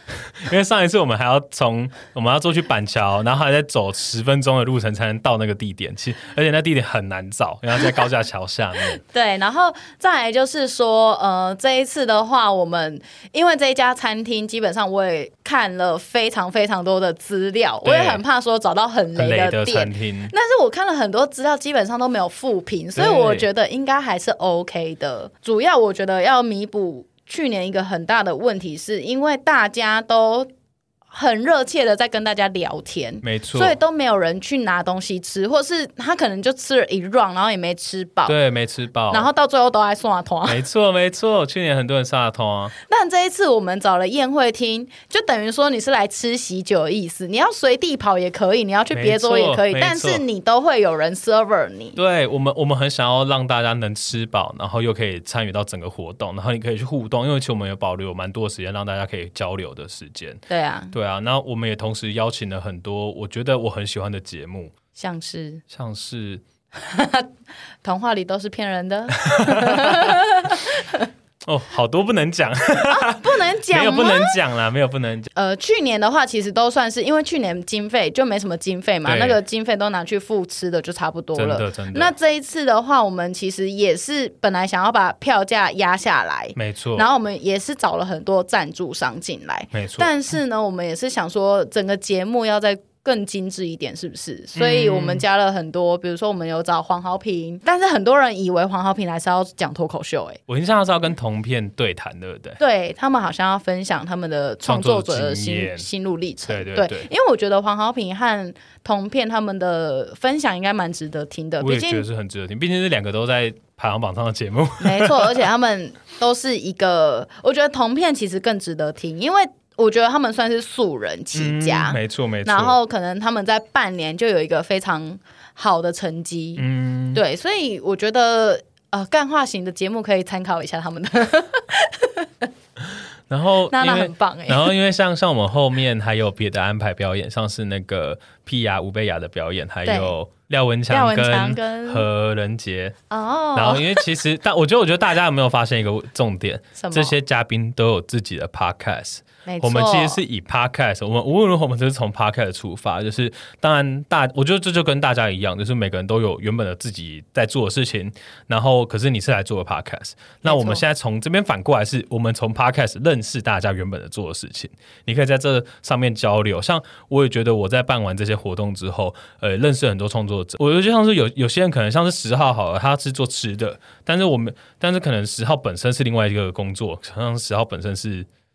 因为上一次我们还要从我们要坐去板桥，然后还在走十分钟的路程才能到那个地点，其实而且那地点很难找，然后在高架桥下面。对，然后再来就是说，呃，这一次的话，我们因为这一家餐厅，基本上我也看了非常非常多的资料，我对也很怕说找到很很雷雷的的餐店。厅，但是我看了很多资料，基本上都没有负评，所以对我觉得应该还是 OK 的。主要我觉得要弥补去年一个很大的问题，是因为大家都很热切的在跟大家聊天，没错，所以都没有人去拿东西吃，或是他可能就吃了一 round，然后也没吃饱，对没吃饱，然后到最后都在送阿 通。没错没错，去年很多人上了通啊，但这一次我们找了宴会厅，就等于说你是来吃喜酒的意思，你要随地跑也可以，你要去别桌也可以没，错但没错是你都会有人 server 你。对我们我们很想要让大家能吃饱，然后又可以参与到整个活动，然后你可以去互动，因为其实我们有保留蛮多的时间让大家可以交流的时间。对啊，对啊，那我们也同时邀请了很多我觉得我很喜欢的节目，像是像是童话里都是骗人 的，哦，好多不能讲，不能没讲有吗不？能讲啦，没有不能讲。呃，去年的话，其实都算是因为去年经费就没什么经费嘛，对那个经费都拿去付吃的就差不多真了。的真的，那这一次的话，我们其实也是本来想要把票价压下来，没错，然后我们也是找了很多赞助商进来，没错，但是呢，我们也是想说整个节目要再更精致一点，是不是？所以我嗯们加了很多，比如说我们有找黄豪平，但是很多人以为黄豪平来是要讲脱口秀、欸，我印象是要跟同片对谈，对不对？对他们好像要分享他们的创作者的创作经心验心路历程。对对对因为我觉得黄豪平和童片他们的分享应该蛮值得听的，呃我毕也觉得竟是很值得听，毕竟这两个都在排行榜上的节目。没错，而且他们都是一个，我觉得童片其实更值得听，因为我觉得他们算是素人起家。嗯没错没错。然后可能他们在半年就有一个非常好的成绩，嗯，对，所以我觉得呃，干化型的节目可以参考一下他们 的，然后娜哦因娜为很棒哎、然后因为像像我们后面还有别的安排表演，像是那个屁雅、吴贝雅的表演，还有廖文廖强文强跟跟何仁杰。哦，然后因为其实，但我觉得我觉得大家有没有发现一个重点？什么这些嘉宾都有自己的 podcast。没错，我们其实是以 podcast，我们无论如何，我们都是从 podcast 出发。就是当然大，我觉得这就跟大家一样，就是每个人都有原本的自己在做的事情，然后可是你是来做的 podcast。那我们现在从这边反过来是，我们从 podcast 认识大家原本的做的事情，你可以在这上面交流。像我也觉得我在办完这些活动之后，呃，认识很多创作者。我就像是有有些人可能像是十号好了，他是做吃的，但是我们但是可能十号本身是另外一个工作，像十号本身是